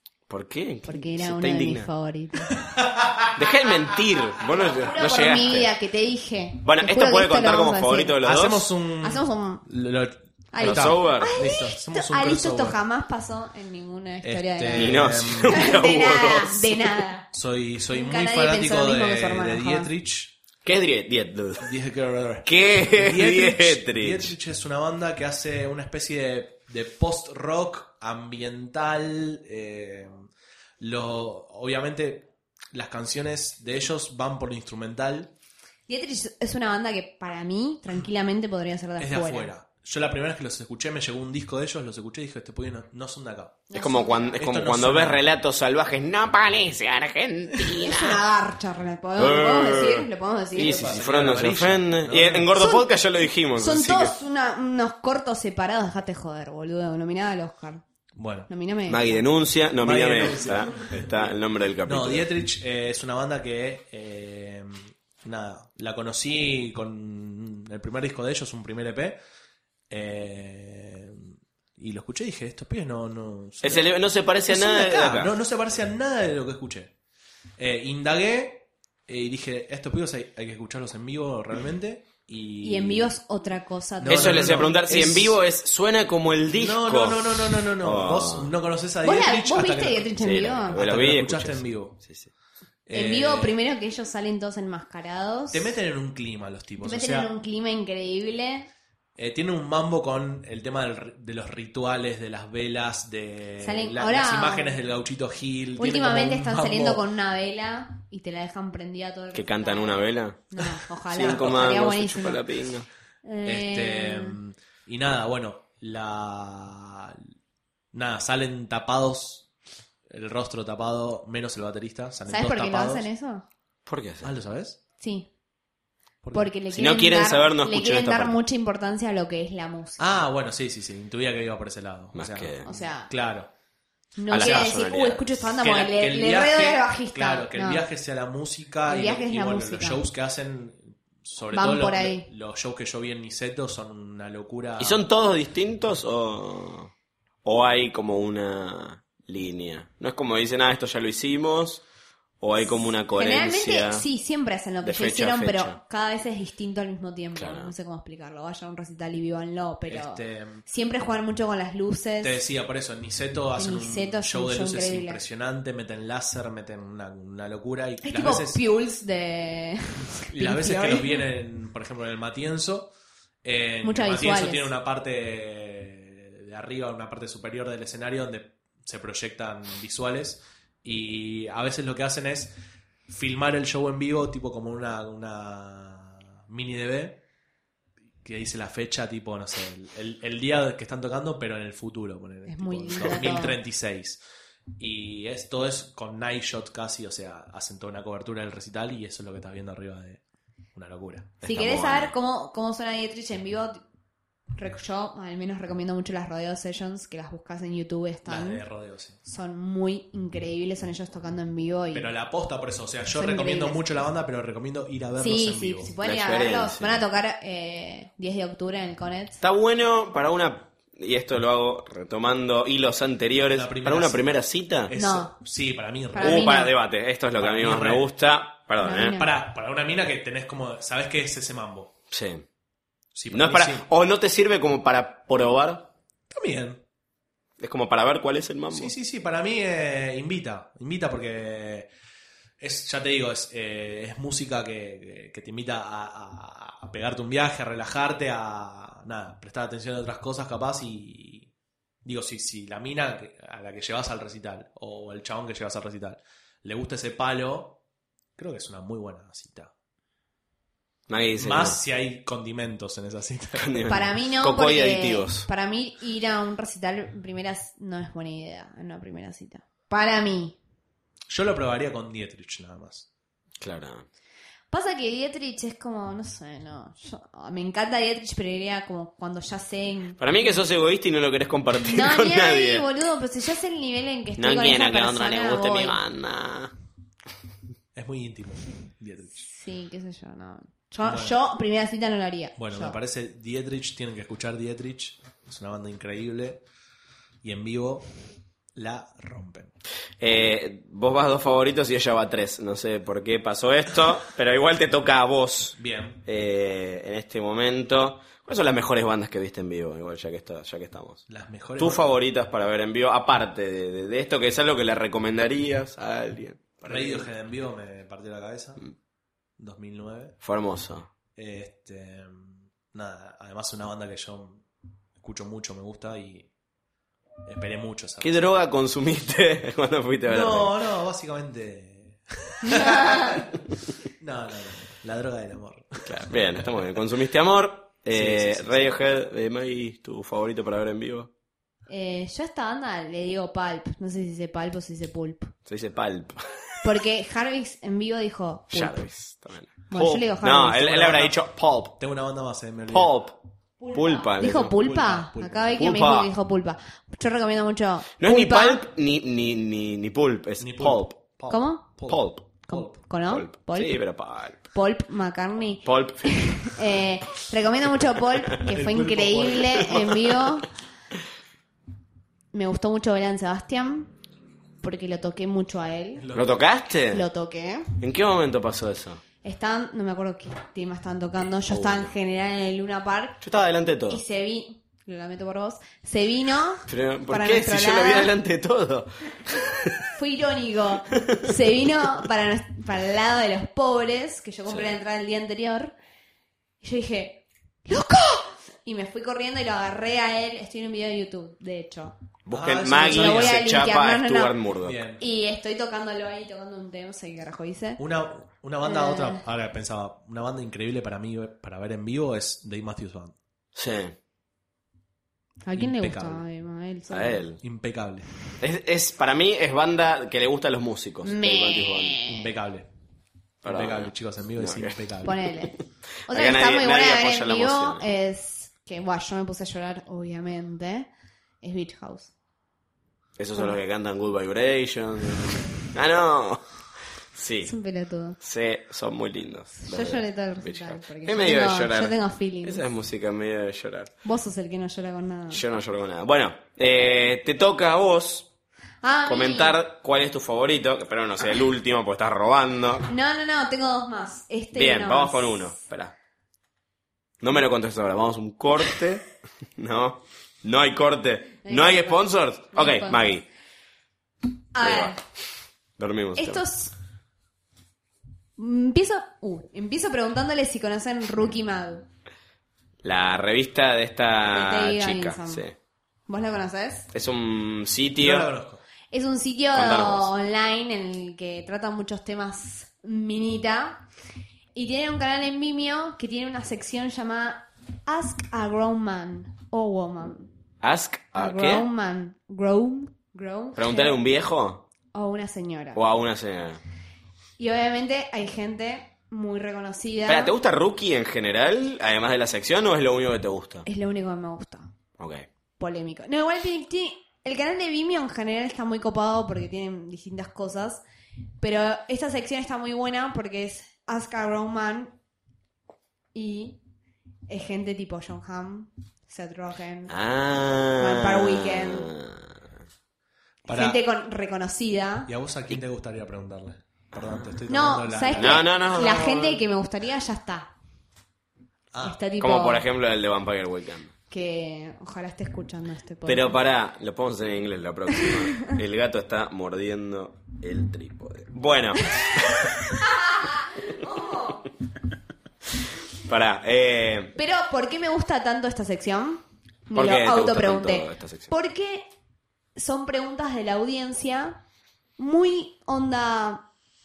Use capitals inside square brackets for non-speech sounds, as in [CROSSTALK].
¿Por qué? Porque Se era está uno de mis indignando. favoritos. Dejá de mentir. Vos no, no Juro por mi vida llegaste. que te dije. Bueno, Te juro esto que puede lo contar como vamos a favorito de decir. los Hacemos dos. un. Hacemos un. Lo- Ahí Ahí está. Crossover. Listo, hacemos un Ah, listo, esto crossover. jamás pasó en ninguna historia Este, Y de no, Em, nunca nada. [LAUGHS] De hubo nada, dos. de nada. Soy, soy Nunca muy nadie pensó fanático lo mismo de, que su hermano, de jamás. Dietrich. ¿Qué es Drie- Diet? Die- [LAUGHS] Dietrich. ¿Qué es Dietrich, Dietrich? es una banda que hace una especie de, de post-rock ambiental. eh, lo, obviamente, las canciones de ellos van por lo instrumental. Dietrich es una banda que para mí tranquilamente podría ser de es de afuera. afuera. Yo la primera vez que los escuché, me llegó un disco de ellos, los escuché y dije, este pollo no, no son de acá. Es como cuando, es Esto como no cuando suena. ves relatos salvajes, no parece Argentina. Es una garcha, René. ¿Lo Eh. podemos decir? ¿Lo podemos decir? Y ¿Qué si, pasa? si fueron no se Amarillo, ofende. ¿no? Y en Gordo Son- Podcast ya lo dijimos. Son así todos una- unos cortos separados. Dejate joder, boludo. Nominada al Oscar. Bueno. que- Nominame. Maggie denuncia, no Maggie mírame. denuncia. Está, está el nombre del capítulo. No, Dietrich eh, es una banda que. eh, nada, la conocí con el primer disco de ellos, un primer EP. eh, y lo escuché y dije, estos pibes no. no Es el- no se parece a no son nada de de acá, acá. No, no se parece a nada de lo que escuché. Eh, indagué eh, y dije, estos pibes hay, hay que escucharlos en vivo realmente. Y, Y en vivo es otra cosa. No, Eso no, les no, iba a preguntar si es- en vivo es suena como el disco. No, no, no, no, no, no, no. no. Oh. Vos no conocés a ¿Vos, la- Dietrich. vos hasta viste que lo- Dietrich en Sí, vivo? la- hasta Lo que vi, lo escuchaste escuché. en vivo. Sí, sí. En Eh, vivo, primero que ellos salen todos enmascarados. Te meten en un clima los tipos. Te o meten sea, en un clima increíble. eh, tiene un mambo con el tema del ri- de los rituales, de las velas, de Salen- la- ahora- las imágenes del gauchito Gil. Últimamente están saliendo con una vela y te la dejan prendida todo el Que recital. cantan una vela. No, ojalá. Cinco Estaría manos, se buenísimo. chupa la pinga. Eh, Este, mm, y nada, bueno, la. Nada, salen tapados, el rostro tapado, menos el baterista. Salen ¿Sabes todos por qué lo tapados. hacen eso? ¿Por qué hace? Ah, ¿lo sabes? Sí. ¿Por qué? Porque le Si no quieren quieren dar, saber, no le escuchen quieren esta dar parte. mucha importancia a lo que es la música. Ah, bueno, sí, sí, sí. Intuía que iba por ese lado. Más o sea, que- o sea, Claro. no a la quieren decir, personalidad. uy, escucho esta banda, Que la- porque le, que el le viaje- redoy al bajista. Claro, que el No. viaje sea la música El y, viaje es y la bueno, música. los shows que hacen, sobre Van todo por los, ahí. los shows que yo vi en Niceto, son una locura. ¿Y son todos distintos o, o hay como una línea? No es como dicen, ah, esto ya lo hicimos, o hay como una coherencia. Generalmente sí, siempre hacen lo que de ya fecha a hicieron, pero fecha. cada vez es distinto al mismo tiempo. Claro. No sé cómo explicarlo. Vayan a un recital y vívanlo, pero Este, siempre juegan mucho con las luces. te decía, por eso, en Niceto hacen Niceto un es show un de show luces increíble. impresionante, meten láser, meten una, una locura. Y es las tipo veces, Pules [LAUGHS] de. y las Pink veces que Floyd. los vienen, por ejemplo, en el Matienzo, en Muchas Matienzo visuales. tiene una parte de arriba, una parte superior del escenario donde se proyectan visuales y a veces lo que hacen es filmar el show en vivo tipo como una, una mini DB que dice la fecha tipo, no sé, el, el- el día que están tocando pero en el futuro, ponele, Es tipo, muy lindo 2036. Y es, todo es con night shot casi, o sea, hacen toda una cobertura del recital y eso es lo que estás viendo arriba de una locura. Si Está querés bueno. saber cómo, cómo suena Dietrich en vivo, Rec- Yo al menos recomiendo mucho las Rodeo Sessions, que las buscas en YouTube, Las están. de rodeo, sí. Son muy increíbles, son ellos tocando en vivo y. Pero la posta por eso, o sea, yo Son recomiendo increíbles. mucho la banda, pero recomiendo ir a verlos sí, en sí, vivo. si pueden La ir a verlos. experiencia. Van a tocar eh, 10 de octubre en el Conet. Está bueno para una. Y esto lo hago retomando hilos anteriores. La primera para una cita. primera cita. Eso, No. Sí, para mí. re- Para uh, mí para no. debate. Esto es lo que Para a mí mí más re. me gusta. Perdón, Para mí ¿eh? no. Para, para una mina que tenés como. ¿Sabés qué es ese mambo? Sí. Sí, No es mí para, sí. O no te sirve como para probar. También. Es como para ver cuál es el mambo. Sí, sí, sí. Para mí eh, invita. Invita porque. Es, ya te digo, es, eh, es música que, que te invita a, a- a pegarte un viaje, a relajarte, a nada, prestar atención a otras cosas capaz y digo, si, si la mina que- a la que llevas al recital o el chabón que llevas al recital le gusta ese palo, creo que es una muy buena cita. Nadie dice Más si hay condimentos en esa cita. [LAUGHS] [LAUGHS] que no. Para mí no, Cocoy porque aditivos. para mí ir a un recital en primeras no es buena idea en una primera cita. Para mí. Yo lo probaría con Dietrich nada más. Claro. Pasa que Dietrich es como, no sé, no. yo- ah, me encanta Dietrich, pero iría como cuando ya sé. [LAUGHS] en- Para mí que sos egoísta y no lo querés compartir No, con ni ahí, nadie. boludo, pero si ya sé el nivel en que estoy no con quiero esa que a otra le persona, guste mi voy. banda. Es muy íntimo, Dietrich. Sí, qué sé yo, no. Yo, yo primera cita no lo haría. Bueno, Yo. me parece Dietrich, tienen que escuchar Dietrich. Es una banda increíble. Y en vivo la rompen. Eh, vos vas dos favoritos y ella va tres. No sé por qué pasó esto, pero igual te toca a vos Bien. eh, en este momento. ¿Cuáles son las mejores bandas que viste en vivo? Igual ya que, está, ya que estamos. Las mejores. Tus favoritas para ver en vivo, aparte de, de- de esto, que es algo que le recomendarías a alguien. Radiohead en vivo me partió la cabeza. 2009. Fue hermoso. Este, nada, además una banda que yo escucho mucho, me gusta y esperé mucho. esa ¿Qué droga consumiste [LAUGHS] cuando fuiste a ver No, no, básicamente. [LAUGHS] no, no, no. La droga del amor. Claro, bien, estamos bien. Consumiste amor. Eh, sí, sí, sí. Radiohead, eh, Maggie, tu favorito para ver en vivo. Eh, yo a esta banda le digo pulp. No sé si dice pulp o si dice pulp. Se dice [LAUGHS] Palp. Porque Harvix en vivo dijo pulp. Jarvis también. Bueno, yo le digo Pulp. Jarvis. No, él, él habrá dicho Pulp. Tengo una banda más, eh, me olvidé. Pulp. Pulpa. le ¿Dijo decimos. pulpa? pulpa. Acá ve que me Pulpa. dijo que dijo pulpa. Yo recomiendo mucho. No es ni pulpa. Pulp ni, ni, ni, ni Pulp, es Ni Pulp. pulp. ¿Cómo? Pulp. ¿Con, con O? Pulp. Pulp. Sí, pero Pulp. Pulp McCartney. Pulp. Eh, recomiendo mucho Pulp, [LAUGHS] que fue increíble en vivo. Me gustó mucho Belán Sebastián, porque lo toqué mucho a él. ¿Lo tocaste? Lo toqué. ¿En qué momento pasó eso? Estaban, no me acuerdo qué tema estaban tocando. Yo estaba Oh. en general en el Luna Park Yo estaba delante de todo. y se vi. Lo lamento por vos. Se vino. Pero, ¿Por para qué? Si nuestro yo lo vi lado. delante de todo. Fue irónico. Se vino para, nos- para el lado de los pobres, que yo compré la entrada el día anterior. Y yo dije, ¡Loco! Y me fui corriendo y lo agarré a él. Estoy en un video de YouTube, de hecho. Busquen eso Maggie no lo y voy a se linkear, chapa no, a no, no. Stuart Murdoch. Ah, Bien. Y estoy tocándolo ahí, tocando un tema, no sé qué carajo hice. Una, una banda, Eh. otra. Ahora pensaba, una banda increíble para mí, para ver en vivo es Dave Matthews Band. Sí. ¿A quién le gusta? eh, impecable. Emma? él solo. A él. Impecable. Es, es- para mí es banda que le gusta a los músicos. Dave Matthews Band. Me... Impecable. Perdón. Impecable, chicos, en vivo es No, que- [LAUGHS] impecable. Ponele. Acá Otra que está nadie- muy nadie buena de ver apoya en la vivo emoción. es... Que, bueno, yo me puse a llorar, obviamente. Es Beach House. Esos son los que cantan Good Vibrations. ah, no. Sí. Es un pelotudo. Sí, son muy lindos. Yo lloré todo el Beach recital, House. porque Es yo medio tengo- de llorar. yo tengo feelings. Esa es música medio de llorar. Vos sos el que no llora con nada. Yo no lloro con nada. Bueno, eh, te toca a vos Ah, comentar cuál es tu favorito, pero no sé, el último, porque estás robando. y- No, no, no, tengo dos más. Este y Bien, uno más. vamos con uno. Espera. No me lo contestes ahora, vamos a un corte. [LAUGHS] no, no hay corte. No hay ¿No hay corte. sponsors? No Ok, hay sponsors. Maggie, A Ahí ver, va. dormimos. estos. Empiezo, uh, empiezo preguntándole si conocen Rookie Mag. La revista de esta De Teddy chica. Gainsam. sí. ¿Vos la conocés? Es un No sitio. la conozco. Es un sitio Contanos vos. online en el que tratan muchos temas minita. Y tiene un canal en Vimeo que tiene una sección llamada Ask a Grown Man o Woman. Ask a Grown qué? Man. Grown. Grown. Preguntarle a un viejo O una señora. o a una señora. Y obviamente hay gente muy reconocida. Espera, ¿te gusta Rookie en general, además de la sección, o es lo único que te gusta? Es lo único que me gusta. Ok. Polémico. No, igual tiene- tiene- el canal de Vimeo en general está muy copado porque tienen distintas cosas. Pero esta sección está muy buena porque es Ask a Grown Man y es gente tipo John Hamm, Seth Rogen, Ah. Vampire Weekend. Pará. gente con- reconocida. ¿Y a vos a quién te gustaría preguntarle? Perdón, te estoy No, tomando la- ¿sabes qué? No, no, no, La no, gente que me gustaría ya está. Ah. Está tipo Como por ejemplo el de Vampire Weekend. que ojalá esté escuchando este podcast. Pero pará, lo podemos hacer en inglés la próxima. [LAUGHS] El gato está mordiendo el trípode. [LAUGHS] Bueno. [LAUGHS] pará, eh, Pero, ¿por qué me gusta tanto esta sección? Me ¿Por qué te lo gusta autopregunté. tanto esta sección? Porque son preguntas de la audiencia muy onda.